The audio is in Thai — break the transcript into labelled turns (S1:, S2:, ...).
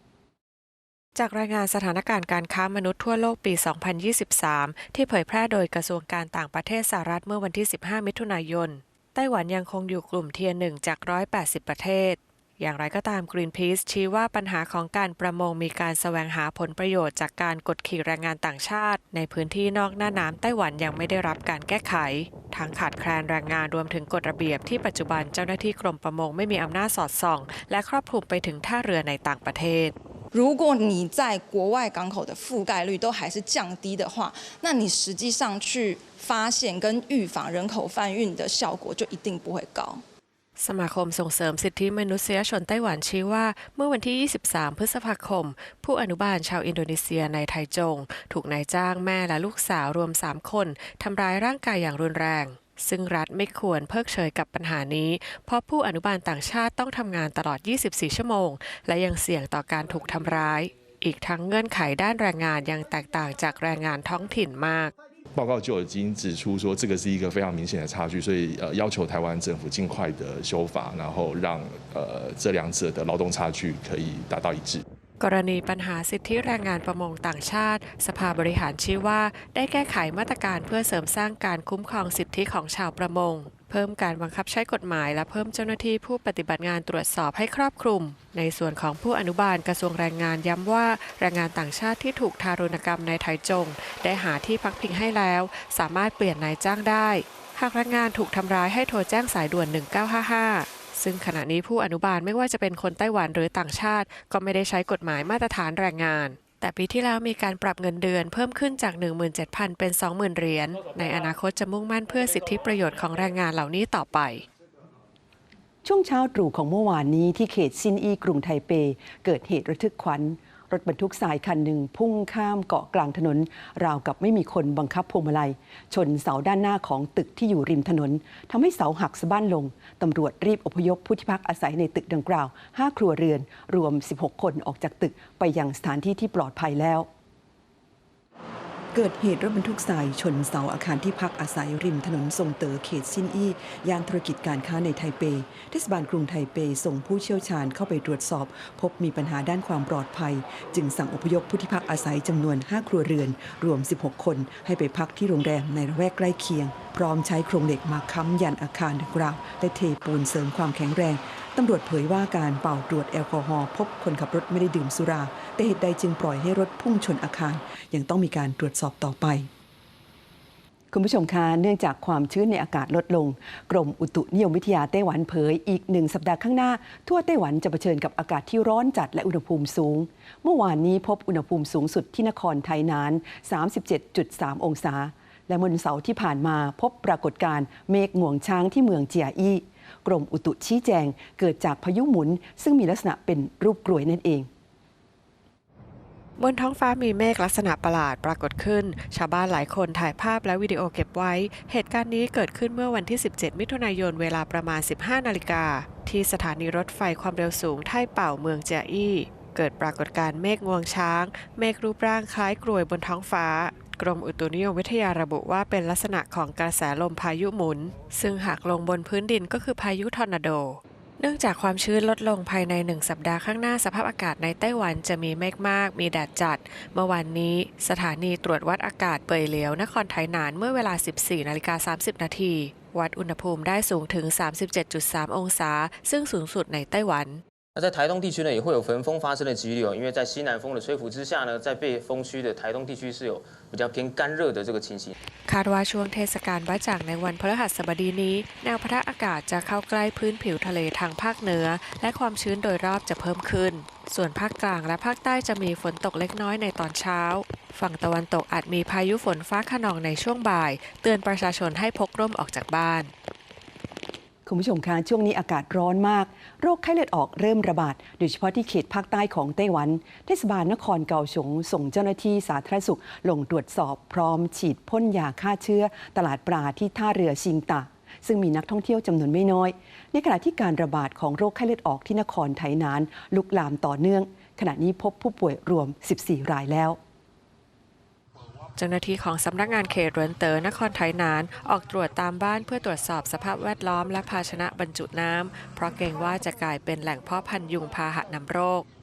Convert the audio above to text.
S1: จากรายงานสถานการณ์การค้ามนุษย์ทั่วโลกปี 2023 ที่เผยแพร่โดยกระทรวงการต่างประเทศสหรัฐเมื่อวันที่ 15 มิถุนายน ไต้หวันยังคงอยู่กลุ่มเทียร์หนึ่งจาก 180 ประเทศ อย่างไรก็ตาม Greenpeace ชี้ว่าปัญหาของการประมงมีการแสวงหาผลประโยชน์จากการกดขี่แรงงานต่างชาติ ในพื้นที่นอกหน้าน้ำไต้หวันยังไม่ได้รับการแก้ไข ทั้งขาดแคลนแรงงานรวมถึงกฎระเบียบที่ปัจจุบันเจ้าหน้าที่กรมประมงไม่มีอำนาจสอดส่อง และครอบคลุมไปถึงท่าเรือในต่างประเทศ
S2: 如果你在国外港口的覆盖率都还是降低的话，那你实际上去发现跟预防人口贩运的效果就一定不会高。
S1: สมาคมส่งเสริมสิทธิมนุษยชนไต้หวันชี้ว่า เมื่อวันที่ 23 พฤษภาคม ผู้อนุบาลชาวอินโดนีเซียในไทจง ถูกนายจ้างแม่และลูกสาวรวม 3 คนทำร้ายร่างกายอย่างรุนแรง ซึ่งรัฐไม่ควรเพิกเฉยกับปัญหานี้ เพราะผู้อนุบาลต่างชาติต้องทำงานตลอด 24 ชั่วโมง และยังเสี่ยงต่อการถูกทำร้าย อีกทั้งเงื่อนไขด้านแรงงานยังแตกต่างจากแรงงานท้องถิ่นมาก
S3: 报告就已经指出说，这个是一个非常明显的差距，所以呃，要求台湾政府尽快的修法，然后让呃这两者的劳动差距可以达到一致。
S1: กรณีปัญหาสิทธิแรงงานประมงต่างชาติ สภาบริหารชี้ว่า ได้แก้ไขมาตรการเพื่อเสริมสร้างการคุ้มครองสิทธิของชาวประมง เพิ่มการบังคับใช้กฎหมาย และเพิ่มเจ้าหน้าที่ผู้ปฏิบัติงานตรวจสอบให้ครอบคลุม ในส่วนของผู้อนุบาลกระทรวงแรงงานย้ำว่าแรงงานต่างชาติที่ถูกทารุณกรรมในไทจง ได้หาที่พักพิงให้แล้ว สามารถเปลี่ยนนายจ้างได้ หากแรงงานถูกทำร้ายให้โทรแจ้งสายด่วน 1955ซึ่งขณะนี้ผู้อนุบาลไม่ว่าจะเป็นคนไต้หวันหรือต่างชาติ ก็ไม่ได้ใช้กฎหมายมาตรฐานแรงงาน แต่ปีที่แล้วมีการปรับเงินเดือนเพิ่มขึ้นจาก 17,000 เป็น 20,000 เหรียญ ในอนาคตจะมุ่งมั่นเพื่อสิทธิประโยชน์ของแรงงานเหล่านี้ต่อไป
S4: ช่วงเช้าตรู่ของเมื่อวานนี้ที่เขตซินอีกรุงไทเป เกิดเหตุระทึกขวัญ รถบรรทุกสายคันหนึ่งพุ่งข้ามเกาะกลางถนน ราวกับไม่มีคนบังคับพวงมาลัย ชนเสาด้านหน้าของตึกที่อยู่ริมถนนทำให้เสาหักสะบั้นลงตำรวจรีบอพยพผู้ที่พักอาศัยในตึกดังกล่าว 5 ครัวเรือน รวม 16 คนออกจากตึกไปยังสถานที่ที่ปลอดภัยแล้ว เกิดเหตุรถบรรทุกทรายชนเสาอาคารที่พักอาศัยริมถนนทรงเต๋อเขตซินอี้ย่านธุรกิจการค้าในไทเป เทศบาลกรุงไทเปส่งผู้เชี่ยวชาญเข้าไปตรวจสอบ พบมีปัญหาด้านความปลอดภัย จึงสั่งอพยพผู้ที่พักอาศัยจำนวน 5 ครัวเรือน รวม 16 คน ให้ไปพักที่โรงแรมในระแวกใกล้เคียง พร้อมใช้โครงเหล็กมาค้ำยันอาคารดังกล่าวและเทปูนเสริมความแข็งแรง ตำรวจเผยว่าการเป่าตรวจแอลกอฮอล์พบคนขับรถไม่ได้ดื่มสุรา แต่เหตุใดจึงปล่อยให้รถพุ่งชนอาคาร ยังต้องมีการตรวจสอบต่อไป คุณผู้ชมคะเนื่องจากความชื้นในอากาศลดลง กรมอุตุนิยมวิทยาไต้หวันเผย อีกหนึ่งสัปดาห์ข้างหน้า ทั่วไต้หวันจะเผชิญกับอากาศที่ร้อนจัดและอุณหภูมิสูง เมื่อวานนี้พบอุณหภูมิสูงสุดที่นครไทนาน 37.3 องศา และวันเสาร์ที่ผ่านมาพบปรากฏการณ์เมฆง่วงช้างที่เมืองเจียอี้ กรมอุตุชี้แจงเกิดจากพายุหมุน ซึ่งมีลักษณะเป็นรูปกลวยนั่นเอง
S1: บนท้องฟ้ามีเมฆลักษณะประหลาดปรากฏขึ้น ชาวบ้านหลายคนถ่ายภาพและวิดีโอเก็บไว้ เหตุการณ์นี้เกิดขึ้นเมื่อวันที่ 17 มิถุนายนเวลาประมาณ 15 นาฬิกา ที่สถานีรถไฟความเร็วสูงไท่เป่าเมืองเจียอี้ เกิดปรากฏการณ์เมฆงวงช้าง เมฆรูปร่างคล้ายกลวยบนท้องฟ้า กรมอุตุนิยมวิทยาระบุว่าเป็นลักษณะของกระแสลมพายุหมุน ซึ่งหากลงบนพื้นดินก็คือพายุทอร์นาโด เนื่องจากความชื้นลดลงภายในหนึ่งสัปดาห์ข้างหน้าสภาพอากาศในไต้หวันจะมีเมฆมาก มีแดดจัด เมื่อวานนี้ สถานีตรวจวัดอากาศเปยเหลียวนครไทยนานเมื่อเวลา 14นาฬิกา30 นาทีวัดอุณหภูมิได้สูงถึง 37.3 องศา ซึ่งสูงสุดในไต้หวัน
S5: 那在台东地区呢，也会有焚风发生的几率哦，因为在西南风的吹拂之下呢，在被风区的台东地区是有比较偏干热的这个情形。
S1: คาดว่าช่วงเทศกาลบะจ่งในวันพฤหัสบดีนี้ แนวพัะอากาศจะเข้าใกล้พื้นผิวทะเลทางภาคเหนือ และความชื้นโดยรอบจะเพิ่มขึ้น ส่วนภาคกลางและภาคใต้จะมีฝนตกเล็กน้อยในตอนเช้า ฝั่งตะวันตกอาจมีพายุฝนฟ้าขนองในช่วงบ่าย เตือนประชาชนให้พกร่มออกจากบ้าน
S4: คุณผู้ชมคะช่วงนี้อากาศร้อนมาก โรคไข้เลือดออกเริ่มระบาด โดยเฉพาะที่เขตภาคใต้ของไต้หวัน เทศบาลนครเกาสงส่งเจ้าหน้าที่สาธารณสุข ลงตรวจสอบพร้อมฉีดพ่นยาฆ่าเชื้อ ตลาดปลาที่ท่าเรือชิงตาซึ่งมีนักท่องเที่ยวจำนวนไม่น้อย ในขณะที่การระบาดของโรคไข้เลือดออกที่นครไถหนาน ลุกลามต่อเนื่อง ขณะนี้พบผู้ป่วยรวม 14 รายแล้ว
S1: เจ้าหน้าที่ของสำนักงานเขตเรนเตอร์นครไทยนาน ออกตรวจตามบ้านเพื่อตรวจสอบสภาพแวดล้อมและภาชนะบรรจุน้ำ เพราะเกรงว่าจะกลายเป็นแหล่งเพาะพันธุ์ยุงพาหะนำโรค